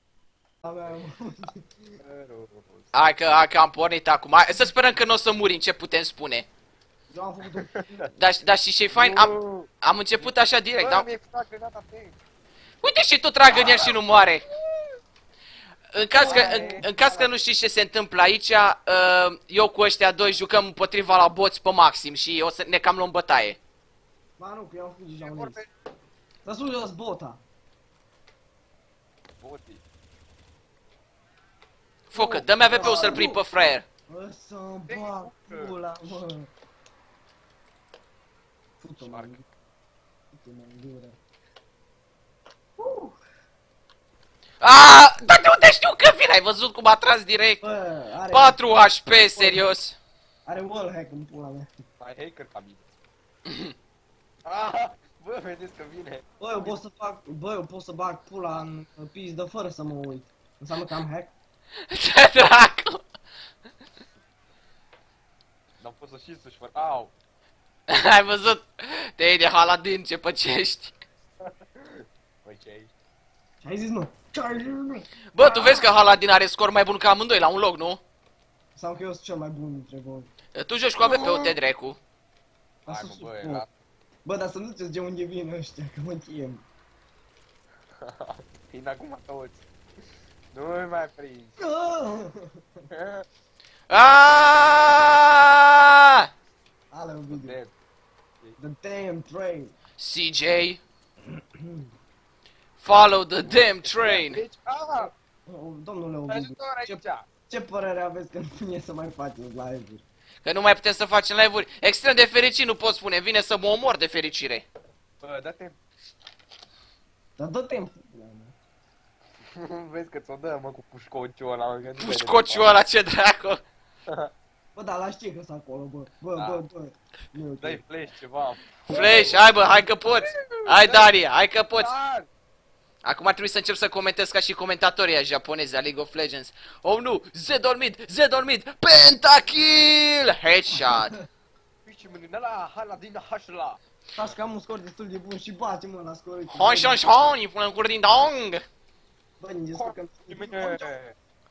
Aveam... Hai că, hai că am pornit acum. Hai, să sperăm că nu o să murim, ce putem spune. Eu am făcut un... Dar, dar și ce fain, am, am început așa direct, Bă, dar... mi-ai futat granata pe Uite și tu trag în el și nu moare. În caz, că, în, în caz că nu știți ce se întâmplă aici, uh, eu cu ăștia doi jucăm împotriva la boți pe maxim și o să ne cam luăm bătaie. Ba nu, că eu am făcut deja un Vorbe ex. Să sun jos bota. botii. Focă, dă-mi AVP-ul să-l prind pe fraier. Bă, să-mi bag pula, mă. Fută-mă. Șarcă. Fută-mă în gură. Aaaa, dar de unde știu că vine? Ai văzut cum a tras direct? Bă, are... 4 HP, serios. Are wallhack în pula mea. Mai hacker ca mine. ah, bă, vedeți că vine. Bă, eu pot să fac... Bă, eu pot să bag pula în pizdă fără să mă uit. Înseamnă că am hack? Ce dracu. N-am fost să și să-și fără. Au! Ai văzut? Te iei de haladin, ce păcești. Băi, ce aici? Ce ai zis nu? Ce ai zis nu? Bă, tu vezi că haladin are scor mai bun ca amândoi la un loc, nu? Sau că eu sunt cel mai bun dintre voi. Tu joci cu AVP-ul, te dracu. Hai mă, bă, era... Bă, dar să nu ziceți de unde vin ăștia, că mă chem. Vin acum toți. Nu-i mai prins. Aaaa! Follow the damn train. Deci, ah! Oh, Domnule Ovidiu, Ajutor ce, aici! ce părere aveți că nu e să mai faceți live-uri? Că nu mai putem să facem live-uri. Extrem de fericit nu pot spune. Vine să mă omor de fericire. Bă, dă-te... Dar dă timp. Vezi că ți-o dă, mă, cu pușcociul ăla. mă, că nu vede Pușcociul ăla, ce dracu. Bă, dar la știi că sunt acolo, bă. Bă, Da. bă, bă. Nu e ok. Dai flash ceva. Flash, hai bă, hai că poți. Hai Daria, hai că poți. Dar! Acum ar trebui să încep să comentez ca și comentatorii aia japonezi a League of Legends. Oh nu, Z dormit, Z dormit, pentakill, headshot. Pici mâine la hala din hașla. Stați că am un scor destul de bun și bate mă la scor. Hon, shon, shon, îi pune în cur din dong. Bă, ne descurcăm. Mâine...